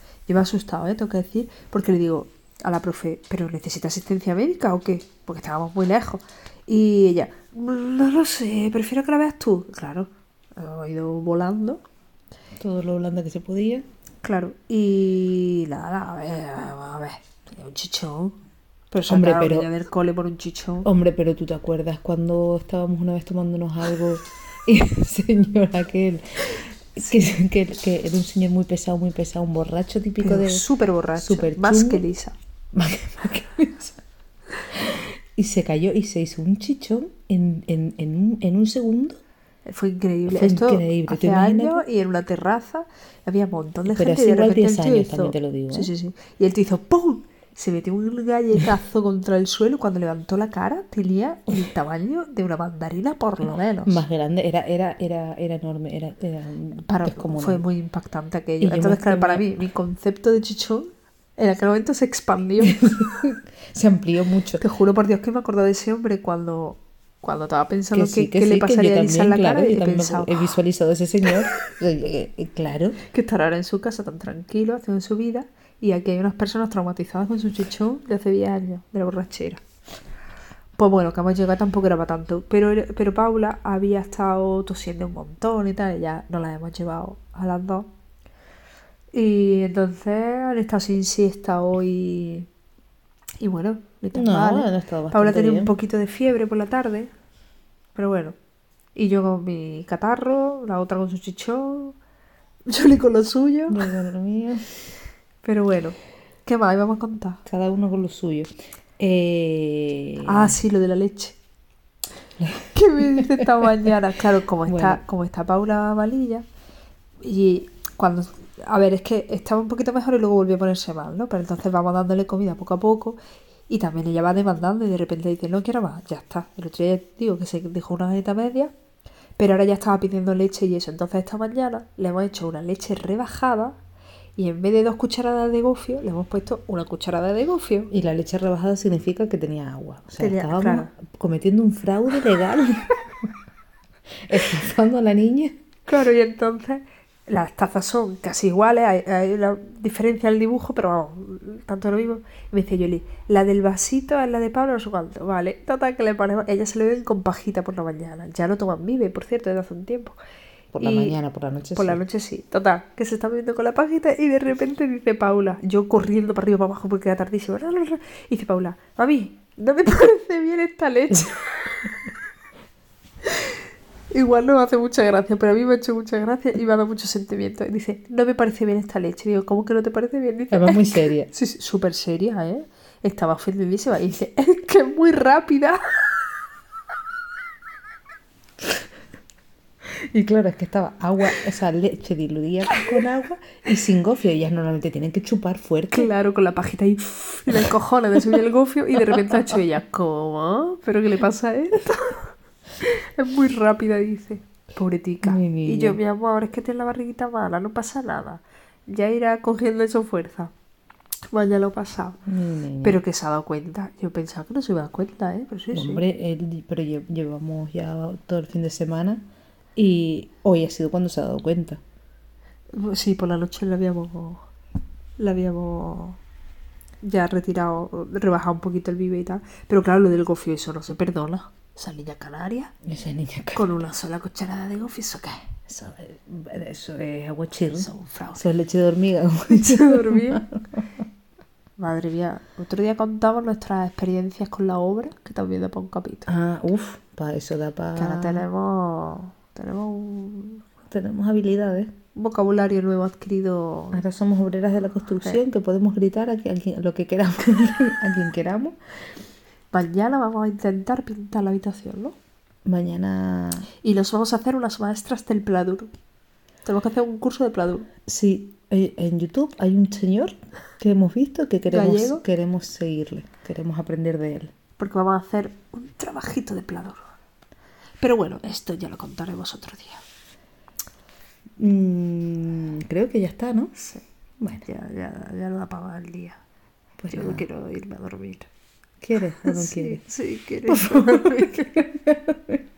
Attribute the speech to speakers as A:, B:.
A: Yo me he asustado, ¿eh? tengo que decir, porque le digo a la profe, ¿pero necesita asistencia médica o qué? Porque estábamos muy lejos. Y ella, no lo sé, prefiero que la veas tú. Claro, ha ido volando.
B: Todo lo blanda que se podía.
A: Claro, y nada, a ver, a ver, tenía un chichón. Pero se
B: Hombre,
A: Hombre, pero...
B: pero- Oh,
A: del cole por un chichón.
B: Hombre, pero tú te acuerdas cuando estábamos una vez tomándonos algo y el señor aquel, que, que- que era un señor muy pesado, muy pesado, un borracho típico
A: Pero
B: de...
A: súper borracho,
B: súper
A: más
B: chungo.
A: que lisa.
B: y se cayó y se hizo un chichón en, en- en un, en un segundo.
A: Fue increíble.
B: Fue
A: Esto
B: increíble, ¿te
A: hace
B: imaginas?
A: años y en una terraza había un montón de
B: Pero hace
A: gente y de
B: igual
A: repente
B: 10
A: el tío
B: años,
A: hizo-
B: también te lo digo,
A: Sí,
B: ¿eh?
A: sí, sí. Y el tío hizo ¡pum! Se metió un galletazo contra el suelo y cuando levantó la cara tenía el tamaño de una mandarina por lo menos.
B: Más grande, era, era, era, era enorme, era, era
A: Para-
B: descomunal.
A: fue muy
B: Y
A: impactante aquello.
B: yo me
A: Entonces, claro,
B: acuerdo-
A: para mí, mi concepto de chichón en aquel momento se expandió.
B: Se amplió mucho.
A: Te juro por Dios que me he acordado de ese hombre cuando, cuando estaba pensando
B: Que
A: que,
B: sí, que
A: qué
B: sí,
A: le
B: que yo
A: pasaría a Lisa en la
B: también, claro,
A: cara y
B: yo
A: he
B: también
A: pensado
B: he visualizado a ese señor. Eh, eh, claro.
A: que estará ahora en su casa tan tranquilo, haciendo su vida, y aquí hay unas personas traumatizadas con su chichón de hace 10 años, de la borrachera. Pues bueno, que hemos llegado tampoco era para tanto, pero, era- pero Paula había estado tosiendo un montón y tal, y ya no la hemos llevado a las dos. Y entonces han estado sin siesta hoy. Y bueno, ni tan
B: No,
A: mal, ¿eh?
B: han estado
A: Paula
B: bastante
A: tenía
B: bien.
A: un poquito de fiebre por la tarde, pero bueno. Y yo con mi catarro, la otra con su chichón, Julie con lo suyo.
B: Yo, madre mía.
A: Pero bueno, ¿qué más vamos a contar?
B: Cada uno con lo suyo. Eh,
A: Ah, sí, lo de la leche. ¿Qué me dice esta mañana? Claro, como está,
B: Bueno.
A: como está Paula Malilla. Y cuando. A ver, es que estaba un poquito mejor y luego volvió a ponerse mal, ¿no? Pero entonces vamos dándole comida poco a poco. Y también ella va demandando y de repente dice, no quiero más, ya está. El otro día digo que se dejó una galleta media, pero ahora ya estaba pidiendo leche y eso. Entonces esta mañana le hemos hecho una leche rebajada y en vez de dos cucharadas de gofio, le hemos puesto una cucharada de gofio.
B: Y la leche rebajada significa que tenía agua. O sea,
A: Tenía-
B: estábamos
A: claro.
B: cometiendo un fraude legal. Estafando a la niña.
A: Claro, y entonces Las tazas son casi iguales, hay, hay una diferencia en el dibujo, pero vamos, tanto lo mismo. Y me dice Yoli, la del vasito es la de Pablo no sé cuánto. Vale, total que le ponemos. Ella se lo beben con pajita por la mañana. Ya no toman vive, por cierto, desde hace un tiempo.
B: Por la
A: Y-
B: mañana, por la noche.
A: Por la
B: sí.
A: noche sí. Total, que se está bebiendo con la pajita y de repente dice Paula, yo corriendo para arriba para abajo porque era tardísimo. ra, ra, ra, Y dice Paula, mami, no me parece bien esta leche. Igual no me hace mucha gracia, pero a mí me ha hecho mucha gracia y me ha dado mucho sentimiento. Y dice, no me parece bien esta leche. Digo, ¿cómo que no te parece bien? Dice,
B: Además, muy
A: "Es que-".
B: seria.
A: Sí, sí, súper seria, ¿eh? Estaba ofendidísima. Y dice, es que es muy rápida.
B: Y claro, es que estaba agua, o sea, leche diluida con agua y sin gofio. Ellas normalmente tienen que chupar fuerte.
A: Claro, con la pajita ahí y me encojona de subir el gofio y de repente ha hecho ella, ¿cómo? ¿Pero qué le pasa a esto? es muy rápida, dice. Pobre tica.
B: Mi
A: y
B: niña.
A: yo, mi amor, es que tiene la barriguita mala, no pasa nada. Ya irá cogiendo eso fuerza. Vaya lo pasado.
B: Mi niña.
A: Pero que se ha dado cuenta. Yo pensaba que no se iba a dar cuenta, ¿eh? Pero sí, sí.
B: Hombre, él- pero lle- llevamos ya todo el fin de semana y hoy ha sido cuando se ha dado cuenta.
A: Sí, por la noche la habíamos. La habíamos. Ya retirado, rebajado un poquito el vive y tal. Pero claro, lo del gofio, eso no se perdona. Esa niña canaria.
B: Esa niña que...
A: Con una sola cucharada de gofio, ¿eso qué?
B: Eso, es- eso es agua chirri.
A: Eso es un fraude.
B: Eso es leche de hormiga.
A: Se dormía. Madre mía, otro día contamos nuestras experiencias con la obra, que también da para un capítulo.
B: ah, uff, para eso da
A: Que ahora
B: para...
A: tenemos, tenemos un
B: Tenemos habilidades.
A: vocabulario nuevo adquirido.
B: Ahora somos obreras de la construcción que podemos gritar a quien, a quien- lo que queramos, a quien queramos.
A: Mañana vamos a intentar pintar la habitación, ¿no?
B: Mañana,
A: Y nos vamos a hacer unas maestras del Pladur. Tenemos que hacer un curso de Pladur.
B: sí, eh, en YouTube hay un señor que hemos visto que queremos,
A: Gallego.
B: queremos seguirle, queremos aprender de él.
A: Porque vamos a hacer un trabajito de Pladur. Pero bueno, esto ya lo contaremos otro día.
B: Mm, creo que ya está, ¿no?
A: Sí.
B: Bueno,
A: Ya, ya, ya no da para más el día.
B: Pues
A: Yo
B: nada.
A: quiero irme a dormir.
B: ¿quieres o no
A: sí,
B: quieres?
A: sí, quiero irme a dormir.